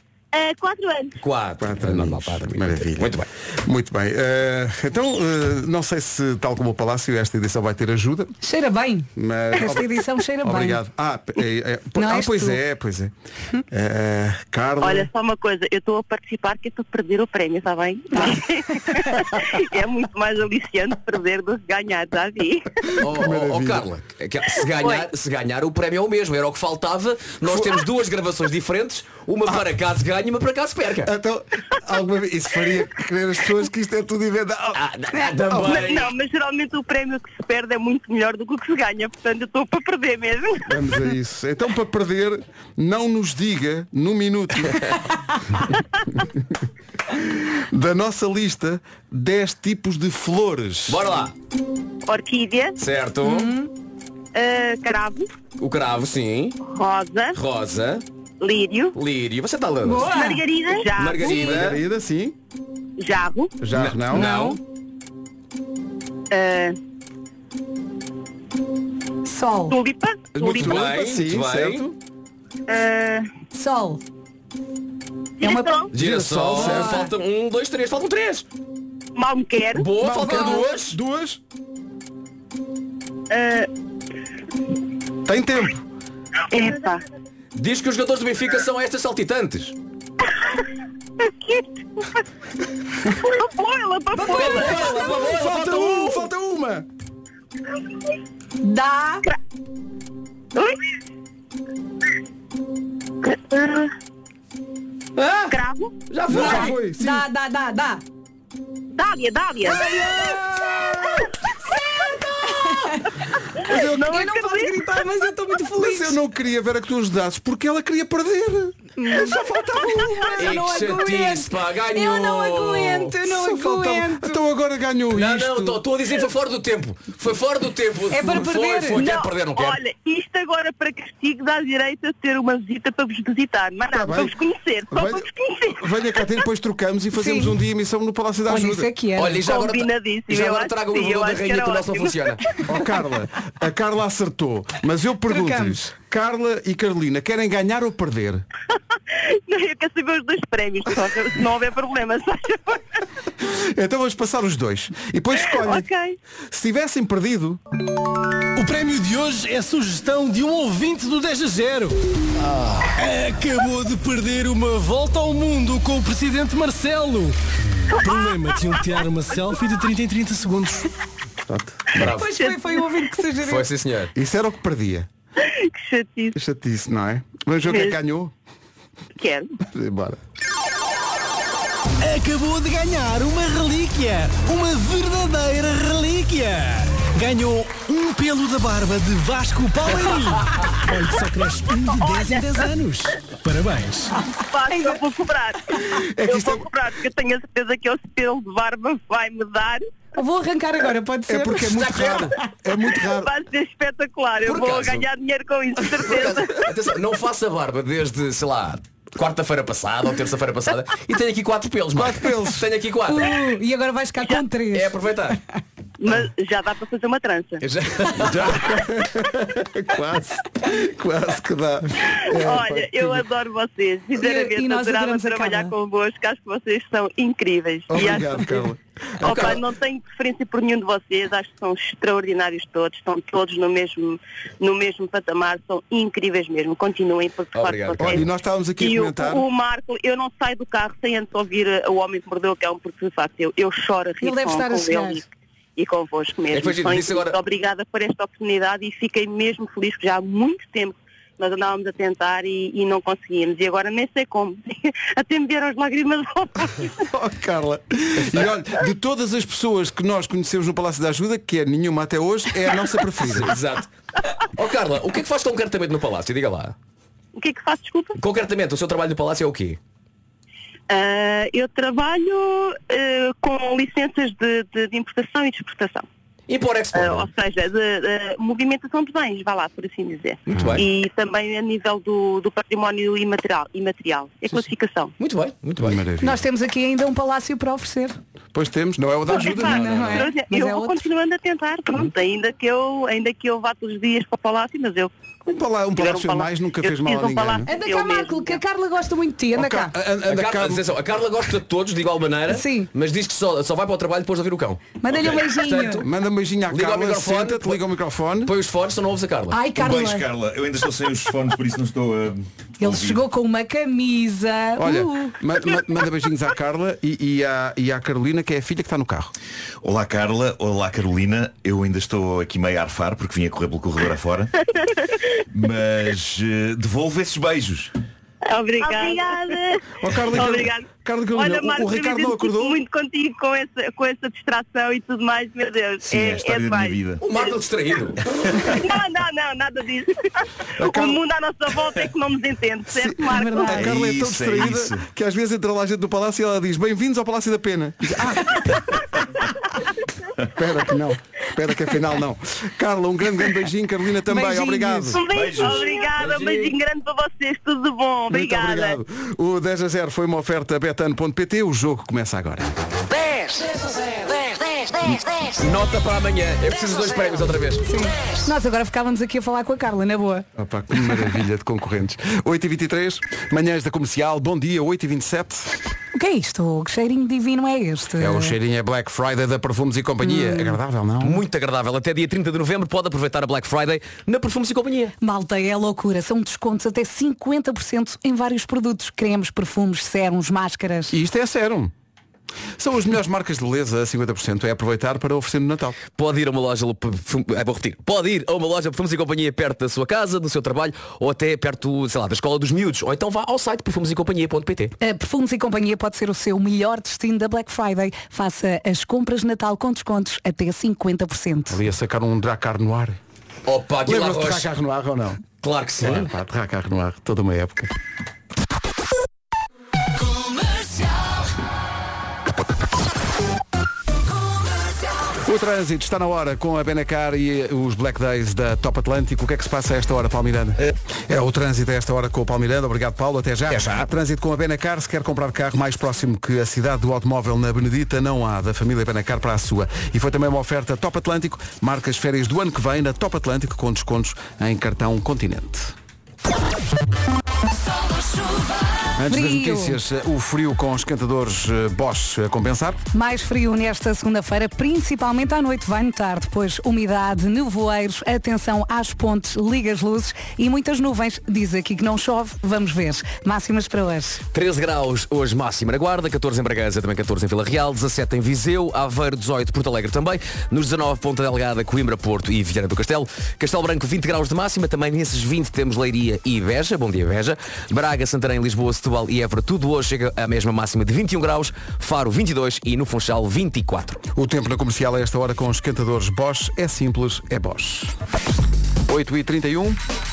Quatro anos. 4. Quatro Normal, anos. pá, também. Maravilha. Muito bem. Muito bem. Eh, então, eh, não sei se, tal como o Palácio, esta edição vai ter ajuda, Cheira bem. mas. Esta edição cheira bem. Obrigado. Ah, p- é, é, po- Não ah, és pois tu. Hum? é, pois é. Eh, Carla. Olha, só uma coisa, eu estou a participar que é para perder o prémio, está bem? Ah. é muito mais aliciante perder do que ganhar, está a ver? Oh, oh, oh, Carla, que- se ganhar, se ganhar o prémio é o mesmo, era o que faltava. Nós temos duas gravações diferentes, Ah. uma para caso ganhe e uma para caso perca. Então, alguma vez, isso faria crer as pessoas que isto é tudo inventado. Ah, ah, Mas também. não, mas geralmente o prémio que se perde é muito melhor do que o que se ganha, portanto eu estou para perder mesmo. Vamos a isso. Então, para perder, não nos diga num minuto. da nossa lista, 10 tipos de flores. Bora lá. Orquídea, Certo. Uhum. ah, cravo, O cravo, sim. rosa, Rosa. lírio, Lírio. Você está lendo? Boa. margarida, jarro, Margarida. Margarida, sim. jarro, Já não? Não. ah, Sol. Tulipa? Muito Tulipa? bem, Sim, muito bem. certo? Ah, Sol. É uma- Girassol? Girassol, Girassol, certo. falta um, dois, três, faltam três. Mal me quer? Boa, Vá, faltam vá. duas. Duas. É. Ah, Tem tempo. Epa. Diz que os jogadores do Benfica são estas saltitantes. Papoila, tá papoila. Falta, um, falta uma. Dá. Ah, Cravo? já foi. Já foi, sim. Dá, dá, dá, dá. Dália, Dália. Mas eu não, é Eu não posso gritar, mas eu estou muito mas feliz. eu não queria ver a que tu ajudasses porque ela queria perder. Só faltava um. uma. Mas eu não que chatice, aguento. pá, ganhou. Eu não aguento, eu não Só faltava- aguento. Então agora ganhou Não, isto. não, estou a dizer que foi fora do tempo. Foi fora do tempo. É para foi, perder. Foi, quer perder, não quer. Olha, isto agora para castigo dá direito a ter uma visita para vos visitar. Mas Tá nada, para bem. vos conhecer. Só para Venha- vos conhecer. Venha cá ter, depois trocamos e fazemos Sim. um dia emissão no Palácio da Olha, Ajuda. isso é que é. Olha, e já agora, Combinadíssimo, e já eu agora acho traga o que sim, velador eu da acho que rainha era que o nosso não ótimo. funciona. Ó Oh, Carla, a Carla acertou, mas eu pergunto-lhes, Trocamos. Carla e Carolina, querem ganhar ou perder? Não, eu quero saber os dois prémios, só que se não houver problema, sabe? Então vamos passar os dois. E depois escolhem. Ok. Se tivessem perdido, O prémio de hoje é sugestão de um ouvinte do 10 a 0. Ah. Acabou de perder uma volta ao mundo com o presidente Marcelo. Problema, tinham de tirar uma selfie de 30 em 30 segundos. Bravo. Pois foi, foi o ouvinte que sugeriu. Foi sim, senhor. isso era o que perdia. Que chatice. Chatice, não é? Vamos ver quem Mesmo. ganhou? Quero. Bora. Acabou de ganhar uma relíquia, uma verdadeira relíquia. Ganhou um pelo da barba de Vasco Palmeirinho. Olha que só cresce um de 10 em 10 anos. Parabéns. Basta, eu vou cobrar. É que eu isto vou é- cobrar, porque eu tenho a certeza que o pelo de barba vai me dar. Eu Vou arrancar agora, pode ser? É porque é muito raro. É muito raro. Vai ser espetacular. Eu Por vou acaso? ganhar dinheiro com isso, de Por acaso, certeza. atenção, não faço a barba desde, sei lá, quarta-feira passada ou terça-feira passada e tenho aqui quatro pelos, mano. Quatro pelos. Tenho aqui quatro. Uh, e agora vais ficar com três. É aproveitar. Mas já dá para fazer uma trança. Eu já- É Quase. Quase que dá. É, Olha, pá, eu adoro vocês. Sinceramente, E- e nós adorava adoramos a trabalhar Carla. convosco. Acho que vocês são incríveis. e acho Obrigado, que- Carla. Então, Opa, não tenho preferência por nenhum de vocês, acho que são extraordinários todos, estão todos no mesmo, no mesmo patamar, são incríveis mesmo, continuem por favor. Obrigado, vocês. Olha, e nós estávamos aqui E a o, comentar. o Marco, eu não saio do carro sem antes ouvir uh, o homem que mordeu o cão, porque de facto eu, eu choro a rir Ele deve com, estar a com chorar. ele e, e convosco É que foi mesmo. giro, São disse incríveis. agora- Obrigada por esta oportunidade e fiquei mesmo feliz que já há muito tempo nós andávamos a tentar e, e não conseguíamos. E agora nem sei como. Até me vieram as lágrimas aos olhos. Oh, Carla. E olha, de todas as pessoas que nós conhecemos no Palácio da Ajuda, que é nenhuma até hoje, é a nossa preferida. Exato. Ó Carla, o que é que faz concretamente no Palácio? Diga lá. O que é que faço, desculpa? Concretamente, o seu trabalho no Palácio é o quê? Ah, eu trabalho ah, com licenças de, de- de importação e de exportação. É, Ah, Uhum. Import-export. ou seja, de, de movimentação de bens, vá lá, por assim dizer. Muito bem. E também a nível do, do património imaterial, imaterial é classificação. Muito bem, muito bem. Nós temos aqui ainda um palácio para oferecer. Pois temos, não é o da ajuda. Epá, não, não é. Eu, Mas eu é vou outro. Uhum. continuando a tentar, pronto, ainda que eu, ainda que eu vá todos os dias para o palácio, mas eu. Um palácio, um tiver palácio a palácio- mais nunca eu fez mal a preciso de um ninguém, palácio não é? Anda eu cá, mesma. Marco, É que a Carla gosta muito de ti. Anda cá. Ca- an- A Anda, Carla, Carla. atenção, a Carla gosta de todos, de igual maneira, Sim. mas diz que só, só vai para o trabalho depois de ouvir o cão. Manda-lhe um beijinho. Portanto, Manda um beijinho à Liga o Carla, microfone. senta-te, liga o microfone. põe os fones, só não ouves a Carla. Um Ai, Carla. Beijo, Carla. Eu ainda estou sem os fones, por isso não estou eh, a. Ele chegou com uma camisa. Olha, Uh. ma- ma- manda beijinhos à Carla e, e à, e à Carolina, que é a filha que está no carro. Olá, Carla. Olá, Carolina. Eu ainda estou aqui meio a arfar, porque vim a correr pelo corredor afora. Mas eh, devolvo esses beijos. Obrigada. Ó, Carla, e Carol- Obrigada. Carla e Carolina, Olha, o- Marco, o Ricardo eu não me identifico acordou? muito contigo com essa, com essa distração e tudo mais, meu Deus. Sim, é, a história da minha demais. vida. O Marco distraído. Não, não, não, nada disso. Carla- O mundo à nossa volta é que não nos entende, certo, Marco? A verdade. Carla é tão isso, é distraída isso. que às vezes entra lá gente do palácio e ela diz Bem-vindos ao Palácio da Pena. E diz, "Ah." Espera que não. Espera que afinal não. Carla, um grande, grande beijinho. Carolina também. Beijinhos. Obrigado. Um beijo. Beijos. Obrigada, um Beijinho. beijinho grande para vocês, tudo de bom. Obrigada. Muito obrigado. O 10 a 0 foi uma oferta betano.pt. O jogo começa agora. 10 10 10 10 Nota para amanhã. Eu preciso de dois prémios outra vez. Nós agora ficávamos aqui a falar com a Carla, na boa. Opa, que maravilha de concorrentes. 8h23, manhãs da comercial, bom dia, 8h27. O que é isto? Que cheirinho divino é este? É o cheirinho é Black Friday da Perfumes e Companhia. Agradável, não? Muito agradável. Até dia 30 de novembro pode aproveitar a Black Friday na Perfumes e Companhia. Malta, é loucura. São descontos até 50% em vários produtos. Cremes, perfumes, sérums, máscaras. E isto é sério. São as melhores marcas de beleza a 50%. É aproveitar para oferecer no Natal. Pode ir a uma loja perfum- ah, vou repetir. Pode ir a uma loja de perfumes e companhia perto da sua casa, do seu trabalho ou até perto, sei lá, da escola dos miúdos. Ou então vá ao site perfumesecompanhia.pt. A Perfumes e Companhia pode ser o seu melhor destino da Black Friday. Faça as compras de Natal com descontos até 50%. Ali a sacar um dracar no ar. Opa, Guilherme Lembram-se de dracar no ar ou não? Claro que sim. É, pá, dracar no ar, toda uma época. O trânsito está na hora com a Benacar e os Black Days da Top Atlântico. O que é que se passa a esta hora, Paulo Miranda? É o trânsito a esta hora com o Paulo Miranda. Obrigado, Paulo. Até já. Trânsito com a Benacar. Se quer comprar carro mais próximo que a cidade do automóvel na Benedita, não há. Da família Benacar para a sua. E foi também uma oferta Top Atlântico. Marca as férias do ano que vem na Top Atlântico com descontos em cartão Continente. Antes das Frio. notícias, eh, o frio com os esquentadores eh, Bosch a compensar. Mais frio nesta segunda-feira, principalmente à noite, vai notar depois umidade, nevoeiros, atenção às pontes, liga as luzes e muitas nuvens. Diz aqui que não chove, vamos ver. Máximas para hoje. 13 graus hoje máximo na Guarda, 14 em Bragança, também 14 em Vila Real, 17 em Viseu, Aveiro 18, Porto Alegre também, nos 19 Ponta Delgada, Coimbra, Porto e Viana do Castelo, Castelo Branco 20 graus de máxima, também nesses 20 temos Leiria e Beja, bom dia Beja, Braga, Santarém, Lisboa, Setúbal e Évora, tudo hoje chega à mesma máxima de 21 graus, Faro 22 e no Funchal 24. O tempo na comercial a esta hora com os esquentadores Bosch é simples, é Bosch. 8h31.